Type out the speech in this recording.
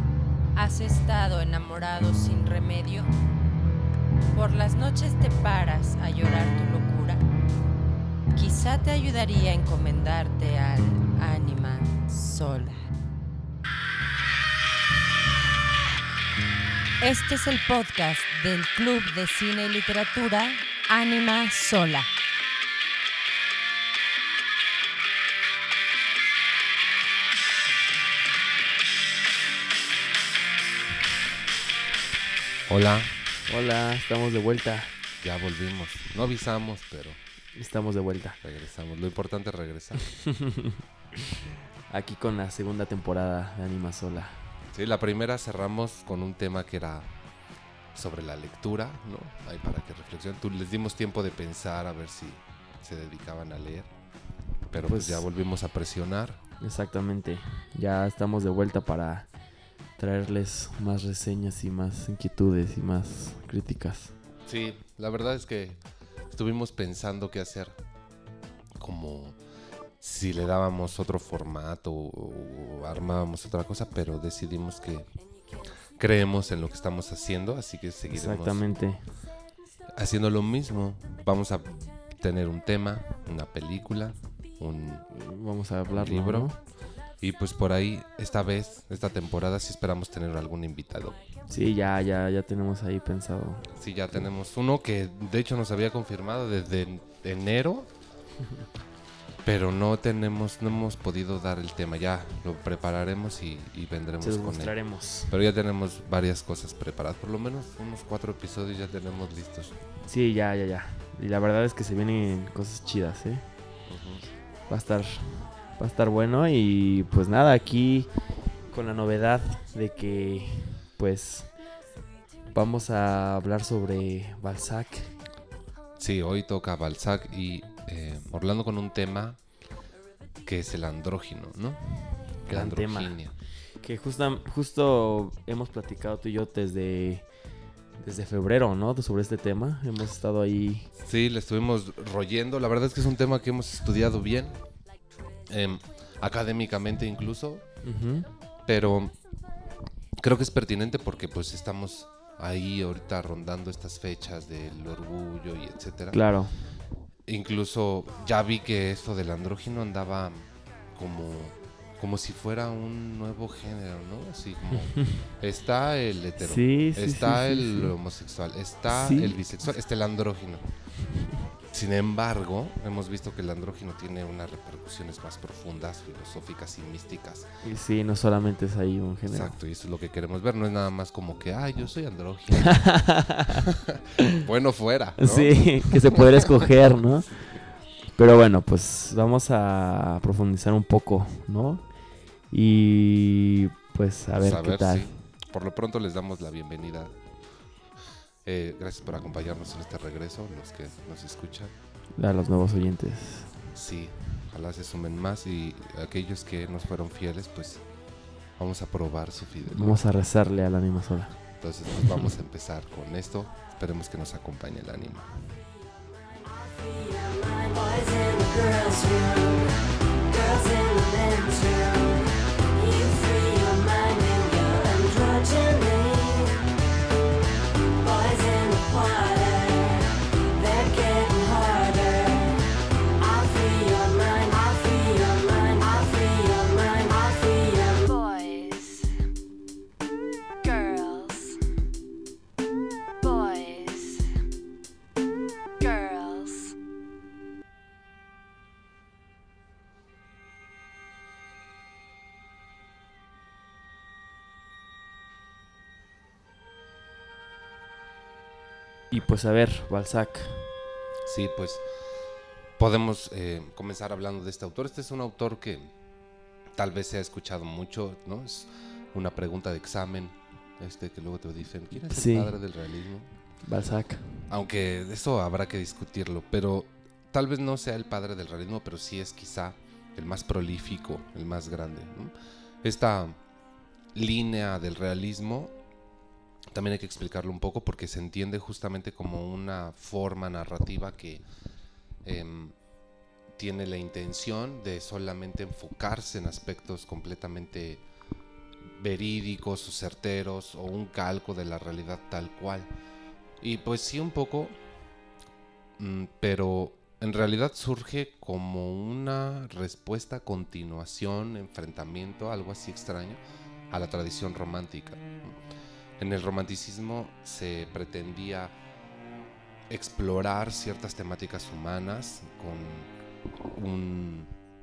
¿Has estado enamorado sin remedio? ¿Por las noches te paras a llorar tu locura? Quizá te ayudaría a encomendarte al ánima sola. Este es el podcast del Club de Cine y Literatura Ánima Sola. Hola, Hola, estamos de vuelta. ya volvimos. No avisamos, pero Estamos de vuelta. regresamos. Lo importante es regresar. Aquí con la segunda temporada de Anima Sola. Sí, la primera cerramos con un tema que era sobre la lectura, ¿no? Ahí para que reflexionen. Tú les dimos tiempo de pensar a ver si se dedicaban a leer. Pero pues, Pues- ya volvimos a presionar. Exactamente. Ya estamos de vuelta para traerles más reseñas y más inquietudes y más críticas. Sí, la verdad es que estuvimos pensando qué hacer. Como si le dábamos otro formato o, armábamos otra cosa, pero decidimos que creemos en lo que estamos haciendo, así que seguiremos Exactamente. haciendo lo mismo. Vamos a tener un tema, una película, un Vamos a hablar libro. ¿no? Y pues por ahí esta vez, esta temporada sí esperamos tener algún invitado. Sí, ya, ya, ya tenemos ahí pensado. Sí, ya tenemos uno que de hecho nos había confirmado desde en- enero, pero no tenemos, no hemos podido dar el tema. Ya lo prepararemos y, y vendremos Se con él. mostraremos. Pero ya tenemos varias cosas preparadas, por lo menos unos cuatro episodios ya tenemos listos. Sí, ya, ya, ya. Y la verdad es que se vienen cosas chidas, ¿eh? Va a estar va a estar bueno y pues nada, aquí con la novedad de que pues vamos a hablar sobre Balzac. Sí, hoy toca Balzac y eh, Orlando con un tema que es el andrógino, ¿no? La Gran tema. Que justa- justo hemos platicado tú y yo desde desde febrero, ¿no? Sobre este tema. Hemos estado ahí. Sí, le estuvimos royendo. La verdad es que es un tema que hemos estudiado bien, em, académicamente incluso, pero creo que es pertinente porque pues estamos ahí ahorita rondando estas fechas del orgullo y etcétera. Claro. Incluso ya vi que esto del andrógino andaba como como si fuera un nuevo género, ¿no? Así como está el hetero, Sí, sí, está sí, el homosexual, está el bisexual, está el andrógino. Sin embargo, hemos visto que el andrógino tiene unas repercusiones más profundas, filosóficas y místicas. Y sí, no solamente es ahí un género. Exacto, y eso es lo que queremos ver. No es nada más como que, ay, yo soy andrógino. bueno, fuera. ¿no? Sí, que se podría escoger, ¿no? Pero bueno, pues vamos a profundizar un poco, ¿no? Y pues a ver Pues qué tal. sí. Por lo pronto les damos la bienvenida. Eh, gracias por acompañarnos en este regreso, los que nos escuchan. A los nuevos oyentes. Sí, ojalá se sumen más y aquellos que nos fueron fieles, pues vamos a probar su fidelidad. Vamos a rezarle a la anima sola. Entonces, pues vamos a empezar con esto. Esperemos que nos acompañe el ánima. Girls' room, girls in the men's room. Pues a ver, Balzac. Sí, pues podemos eh, comenzar hablando de este autor. Este es un autor que tal vez se ha escuchado mucho, ¿no? Es una pregunta de examen, este que luego te dicen, ¿quién es Sí. el padre del realismo? Balzac. Aunque eso habrá que discutirlo, pero tal vez no sea el padre del realismo, pero sí es quizá el más prolífico, el más grande. ¿no? Esta línea del realismo también hay que explicarlo un poco porque se entiende justamente como una forma narrativa que em, tiene la intención de solamente enfocarse en aspectos completamente verídicos o certeros o un calco de la realidad tal cual. Y pues sí un poco, mm, pero en realidad surge como una respuesta, continuación, enfrentamiento, algo así extraño, a la tradición romántica. En el romanticismo se pretendía explorar ciertas temáticas humanas con un